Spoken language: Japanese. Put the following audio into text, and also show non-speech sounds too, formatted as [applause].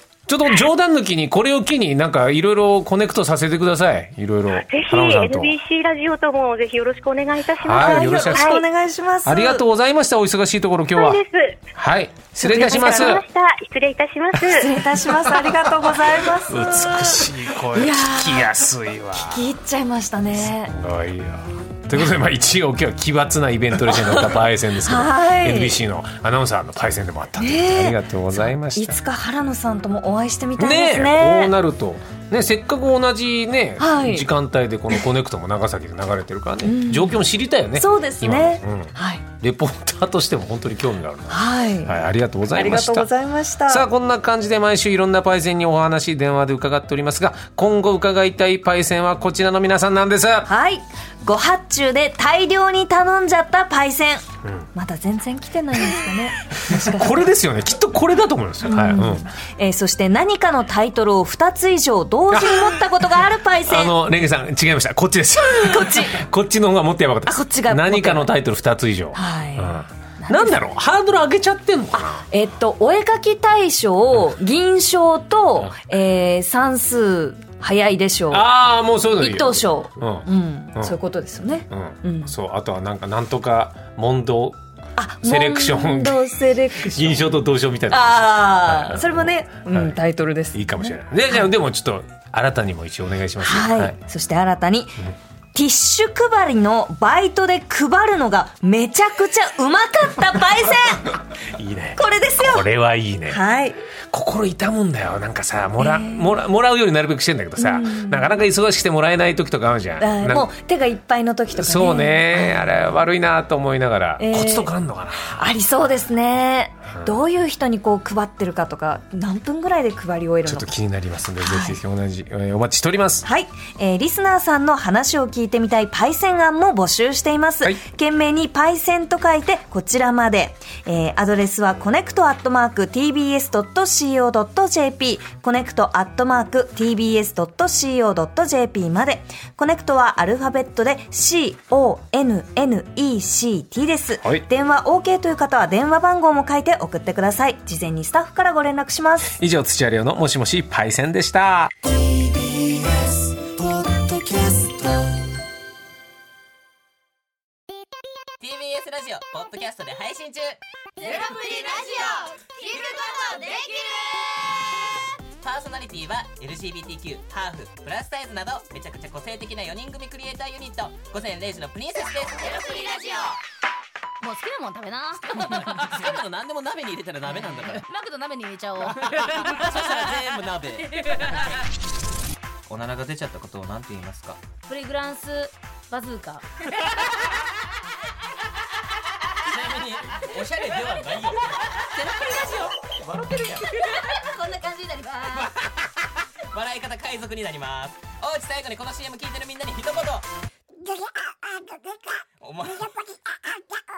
ちょっと冗談抜きに、これを機に、なんかいろいろコネクトさせてください。いろいろ。ぜひ花尾さんと。 NBC ラジオともぜひよろしくお願いいたしまはす。いよよろろししくくお願いしますありがとうございました。お忙しいところ、今は日いそうは。です。はい。失礼いたします。わかりした失礼いたします。失礼いたしますありがとうございます美しい声、いやー聞きやすいわ。す聞き入っちゃいましたねごいよ。ということで、まあ、一応今日は奇抜なイベントレジェンドだったパイセンですけど、はい NBC のアナウンサーのパイセンでもあったということで、ねえありがとうございまいした。つか原野さんともお会いしてみたいでねすえねこうなると、ね、せっかく同じ、ねはい時間帯でこの「コネクト」も長崎で流れてるからね、うん状況も知りたいよねそうですね今のうんはいレポーターとしても本当に興味があるな、はい、はい、ありがとうござあいりまがしとうごたざいましたさあこんな感じで毎週いろんなパイセンにお話電話で伺っておりますが今後伺いたいパイセンはこちらの皆さんなんですはいご発注で大量に頼んじゃったパイセン、まだ全然来てないんですかねもしかしてこれですよねきっとこれだと思いますよ、はいうんえーそして何かのタイトルを2つ以上同時に持ったことがあるパイセあンこのレンゲさん違いましたこっちですっちこっちの方がもっとやばかったですあこっちが何かのタイトル2つ以上、はいうんなんだろうハードル上げちゃってんのかなえっとお絵描き大賞銀賞と、えー算数早いでしょうああもうそういうのいいよ一等賞、ううんんうんそういうことですよね、うん、うんそうあとはなんかなんとか問答あセレクション問答セレクション銀賞と同賞みたいなあはあいそれもね、うんはいタイトルですいいかもしれない、ね、じゃあでもちょっと新たにも一応お願いしますはい、そして新たに、ティッシュ配りのバイトで配るのがめちゃくちゃうまかったパイセン [laughs] い、いいねこれですよこれはいいねはい心痛むんだよなんかさもら,、もらもらうようになるべくしてんだけどさ、なかなか忙しくてもらえない時とかあるじゃんあなんかもう手がいっぱいの時とかねそうねあれ悪いなと思いながら、えーコツとかあんのかなありそうですね、どういう人にこう配ってるかとか何分ぐらいで配り終えちるょっとのか気になりますんで、ぜひぜひ同じ、えーお待ちしておりますはい、えーリスナーさんの話を聞いいてみたいパイセン案も募集しています。はい懸命にパイセンと書いてこちらまで。えーアドレスはコネクトアットマーク tbs.co.jp コネクトアットマーク tbs.co.jp まで。コネクトはアルファベットで c-o-n-n-e-c-t です。はい電話 OK という方は電話番号も書いて送ってください。事前にスタッフからご連絡します。以上土屋亮のもしもしパイセンでした TBS ラジオポッドキャストで配信中ゼロプリラジオ聞くことできるパーソナリティは LGBTQ ハーフプラスサイズなどめちゃくちゃ個性的な4人組クリエイターユニット午前0時のプリンセスですゼロプリラジオもう好きなもん食べな好きなの何でも鍋に入れたら鍋なんだから [laughs] マクド鍋に入れ [laughs] ちゃおうそしたら全部鍋おならが出ちゃったことを何て言いますかプリグランスバズーカちなみにおしゃれではないよゼロプリラジオ笑ってるやん [laughs] こんな感じになります笑い方海賊になりますおうち最後にこの CM 聞いてるみんなに一言お前